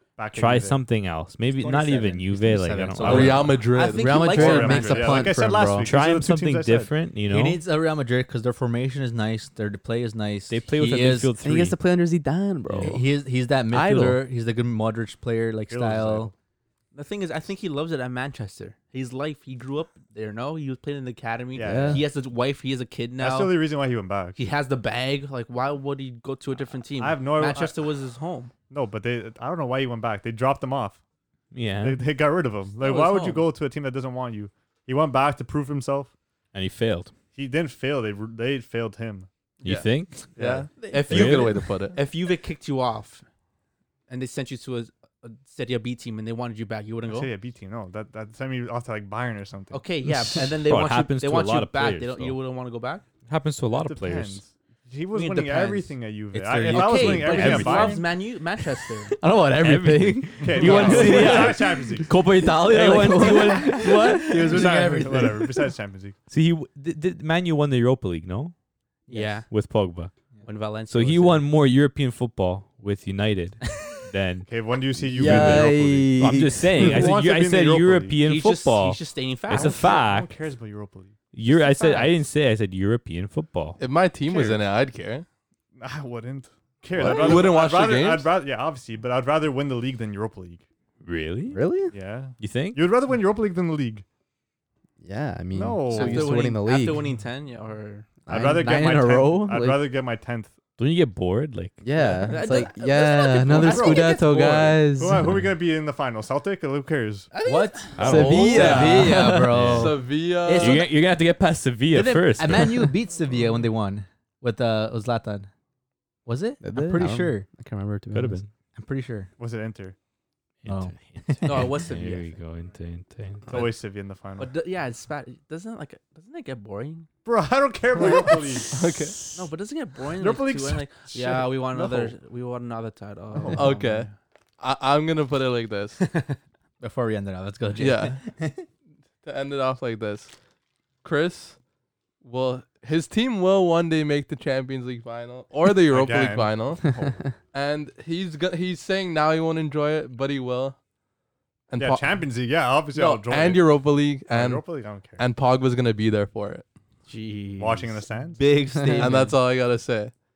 Back in Try the day. something else. Maybe not even 27. Juve. He's Like I 27, don't. so I would- Real- Real Madrid. I think Real he likes Madrid Real makes a Yeah, punt like I for said him, last bro. week, try these are him the two teams something I said. different. You know, He needs a Real Madrid because their formation is nice, their play is nice. they play He with a is- midfield And he three. gets to play under Zidane, bro. He is he's that Oh. Idol. midfielder. He's the good Modric player like Real style. The thing is, I think he loves it at Manchester. His life, he grew up there. No, he was playing in the academy. Yeah. Yeah. He has his wife. He has a kid That's now. the only reason why he went back. he has the bag. Like, why would he go to a different team? I have no I- Manchester was his home. No, but they. I don't know why he went back. They dropped him off. They, yeah, they got rid of him. Like, Still why his would you home. go to a team that doesn't want you? He went back to prove himself. and he failed. He didn't fail. They re- they failed him. You Yeah. think? Yeah. If It's a Really? you good way to put it. if Juve kicked you off, and they sent you to a, a Serie B team, and they wanted you back, you wouldn't I'd say go. yeah, BT. No, that that sent me off to like Bayern or something. Okay, yeah, and then they Bro, it want you. happens They to a want you lot of back. they players, don't. though. You wouldn't want to go back. Happens to a lot It of players. depends. He was mean, it winning depends. everything at Juve. It's I, their if youth. I was okay, winning but everything he everything. at loves Bayern, Manu, Manchester. I don't want everything. okay, You wouldn't see it. besides Champions League. Copa Italia. They like, won- what? what? He was winning everything. Whatever. Besides Champions League, See, he w- did, did Manu won the Europa League, no, Yeah, with Pogba. when Valencia. So he was won more European football with United than. okay. When do you see Juve? in the Europa League? Well, I'm just saying. I Who said, wants Eu- to I be in the said Europa League? there. European he's football. Just, he's just stating it's facts. a Who fact. cares about Europa League? Euro- I said I fact. didn't say I said European football. If my team was in it, I'd care. I wouldn't. Care. What? I'd You rather- wouldn't watch I'd the rather, I'd games? rather, yeah, obviously, but I'd rather win the league than Europa League. Really? Really? Yeah. You think? You would rather win Europa League than the league. Yeah, I mean, No. so After you're just winning, the league. After winning ten, yeah, or I'd Nine- rather nine get my in a tenth, row. I'd like- rather get my tenth. Don't you get bored? Like Yeah, Yeah, it's that- like that's not yeah, good another for- I don't think it's Scudetto, boring. guys. Who, are- who are we gonna be in the final? Celtic? Who cares? What? I don't Oh, know. Sevilla. Sevilla, bro. Sevilla. It's- You're, gonna- you're gonna have to get past Sevilla Didn't- first. And bro. Man U beat Sevilla when they won with uh was Zlatan. Was it? Did Um, they? I'm I pretty don't- sure. I can't remember. To be Could have honest. been. I'm pretty sure. Was it Inter? Oh. Inter- No, it was Inter. Sevilla, There I you think. go. Inter, Inter, Inter. It's always Sevilla in the final. but d- yeah, it's bad. Doesn't it, like doesn't it get boring? Bro, I don't care about Europa League. okay. No, but doesn't it get boring? Europa like, League to win, like, sucks. yeah, we want No. another. We want another title. No. Oh, Okay. I, I'm gonna put it like this. Before we end it out, let's go, Jay. yeah. to end it off like this, Chris will his team will one day make the Champions League final or the Europa League Again. final, Oh. and he's go- he's saying now he won't enjoy it, but he will. And yeah, Po- Champions League. Yeah, obviously no, I'll join. and it. Europa League Yeah, and Europa League. I don't care. and Pogba's gonna be there for it, Jeez. Watching in the stands. big statement. and that's all I gotta say. I